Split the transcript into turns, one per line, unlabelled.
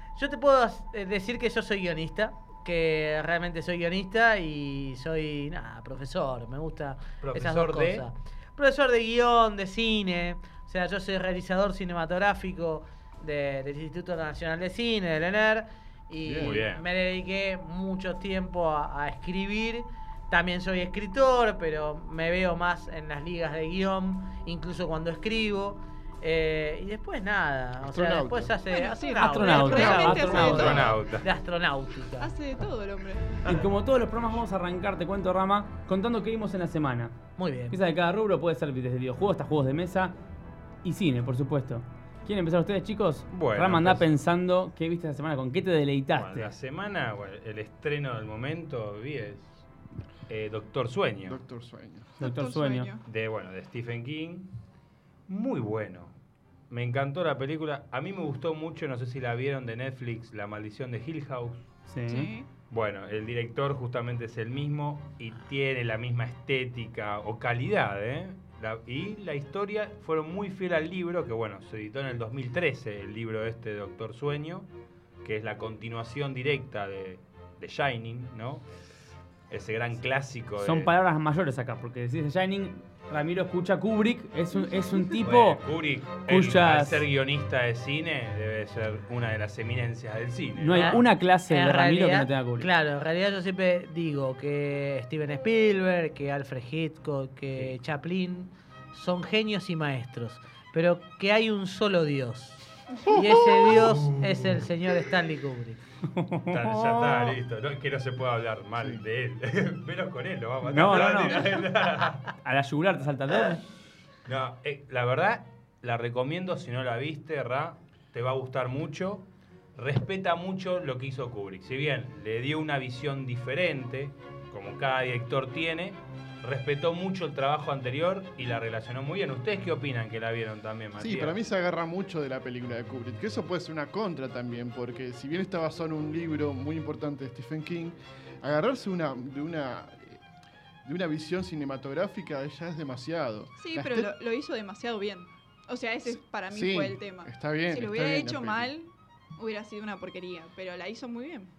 Yo te puedo as- eh, decir que yo soy guionista, que realmente soy guionista y soy, nada, profesor, me gusta esas dos
Profesor de-
cosas. Profesor de guión, de cine, o sea, yo soy realizador cinematográfico de- del Instituto Nacional de Cine, del E ENER, y
Bien. Muy bien.
me dediqué mucho tiempo a, a escribir. También soy escritor, pero me veo más en las ligas de guión, incluso cuando escribo. Eh, y después nada, o sea,
Astronauta.
después hace
Bueno, sí,
astronauta,
realmente hace de todo.
Astronauta.
de astronáutica.
Hace de todo el hombre.
Y como todos los programas vamos a arrancar, te cuento Rama, contando qué vimos en la semana.
Muy bien.
Empieza de cada rubro, puede ser desde videojuegos hasta juegos de mesa y cine, por supuesto. ¿Quieren empezar ustedes, chicos?
Bueno,
Rama anda
pues-
pensando qué viste esta semana, con qué te
Bueno,
deleitaste.
la semana, bueno, el estreno del momento, vi es eh, Doctor Sueño.
Doctor Sueño.
Doctor Sueño.
de bueno de Stephen King muy bueno me encantó la película a mí me gustó mucho no sé si la vieron de Netflix La maldición de Hill House
Sí.
Sí.
bueno el director justamente es el mismo y tiene la misma estética o calidad ¿eh? La- y la historia fueron muy fiel al libro que bueno se editó en el 2013 el libro este de Doctor Sueño que es la continuación directa de, de Shining no ese gran clásico de-
Son palabras mayores acá, porque decís The Shining, Ramiro escucha Kubrick, es un, es un tipo...
Bueno, Kubrick, el-
cuyas-
al ser guionista de cine, debe ser una de las eminencias del cine.
No hay
Ah,
una clase de
En
Ramiro que
realidad-
no tenga Kubrick.
Claro, en realidad yo siempre digo que Steven Spielberg, que Alfred Hitchcock, que Chaplin son genios y maestros, pero que hay un solo Dios. Y ese Dios es el señor Stanley Kubrick.
Está- ya está, listo. No, es que no se pueda hablar mal de él. Menos con él, lo vamos a
No,
matar.
no, A la yugular te salta
Ah,
todo.
No, eh, la verdad, la recomiendo si no la viste, Ra. Te va a gustar mucho. Respeta mucho lo que hizo Kubrick. Si bien le dio una visión diferente, como cada director tiene, respetó mucho el trabajo anterior y la relacionó muy bien. ¿Ustedes qué opinan que la vieron también, Matías?
Sí, para mí se agarra mucho de la película de Kubrick, que eso puede ser una contra también, porque si bien está basado en un libro muy importante de Stephen King, agarrarse una, de una eh, de una visión cinematográfica ya es demasiado.
Sí,
La
pero
estet-
lo, lo hizo demasiado bien. O sea, ese para mí
Sí,
fue el tema.
Está bien.
si lo
está
hubiera
bien la
hecho
peli.
mal, hubiera sido una porquería, pero la hizo muy bien.